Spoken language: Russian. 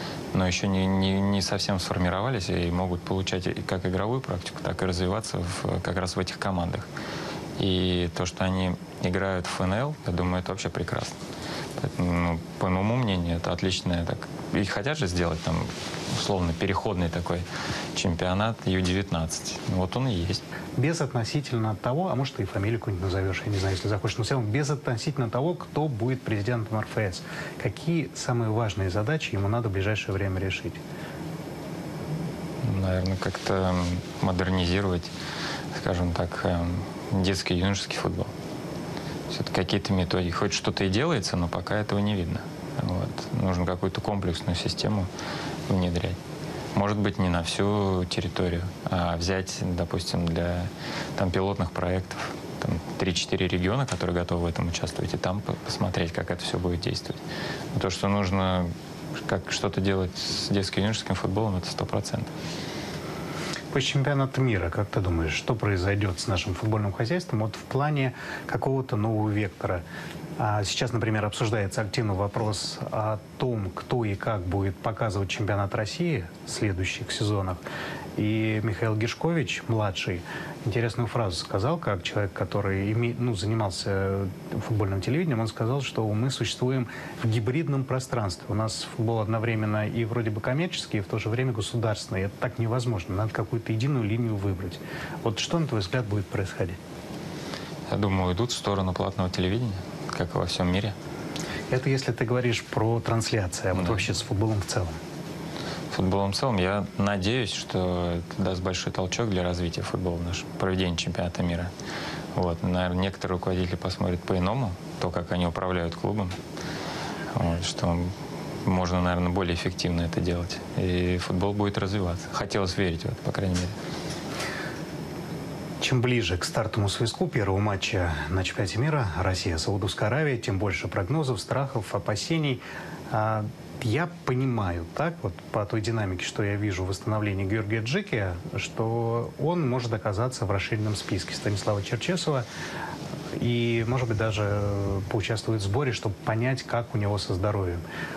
но еще не, не, не совсем сформировались и могут получать как игровую практику, так и развиваться в, как раз в этих командах. И то, что они играют в ФНЛ, я думаю, это вообще прекрасно. Поэтому, ну, по моему мнению, это отличное. Так, и хотят же сделать там условно переходный такой чемпионат Ю-19. Вот он и есть. Без относительно того, а может, и фамилию какую-нибудь назовешь, я не знаю, если захочешь, но в целом без относительно того, кто будет президентом РФС. Какие самые важные задачи ему надо в ближайшее время решить? наверное, как-то модернизировать, скажем так, эм, детский юношеский футбол. Все-таки какие-то методики. Хоть что-то и делается, но пока этого не видно. Вот. Нужно какую-то комплексную систему внедрять. Может быть, не на всю территорию, а взять, допустим, для там, пилотных проектов там, 3-4 региона, которые готовы в этом участвовать, и там посмотреть, как это все будет действовать. То, что нужно как что-то делать с детским юношеским футболом, это сто процентов. По чемпионату мира, как ты думаешь, что произойдет с нашим футбольным хозяйством вот в плане какого-то нового вектора? А сейчас, например, обсуждается активно вопрос о том, кто и как будет показывать чемпионат России в следующих сезонах. И Михаил Гишкович, младший, интересную фразу сказал, как человек, который ну, занимался футбольным телевидением, он сказал, что мы существуем в гибридном пространстве. У нас футбол одновременно и вроде бы коммерческий, и в то же время государственный. Это так невозможно. Надо какую-то единую линию выбрать. Вот что, на твой взгляд, будет происходить? Я думаю, идут в сторону платного телевидения, как и во всем мире. Это если ты говоришь про трансляции, а вот да. вообще с футболом в целом футболом в целом. Я надеюсь, что это даст большой толчок для развития футбола в нашем проведении чемпионата мира. Вот. Наверное, некоторые руководители посмотрят по-иному, то, как они управляют клубом, вот, что можно, наверное, более эффективно это делать. И футбол будет развиваться. Хотелось верить в это, по крайней мере. Чем ближе к стартовому свистку первого матча на чемпионате мира Россия-Саудовская Аравия, тем больше прогнозов, страхов, опасений. А я понимаю, так, вот по той динамике, что я вижу в восстановлении Георгия Джики, что он может оказаться в расширенном списке Станислава Черчесова и, может быть, даже поучаствует в сборе, чтобы понять, как у него со здоровьем.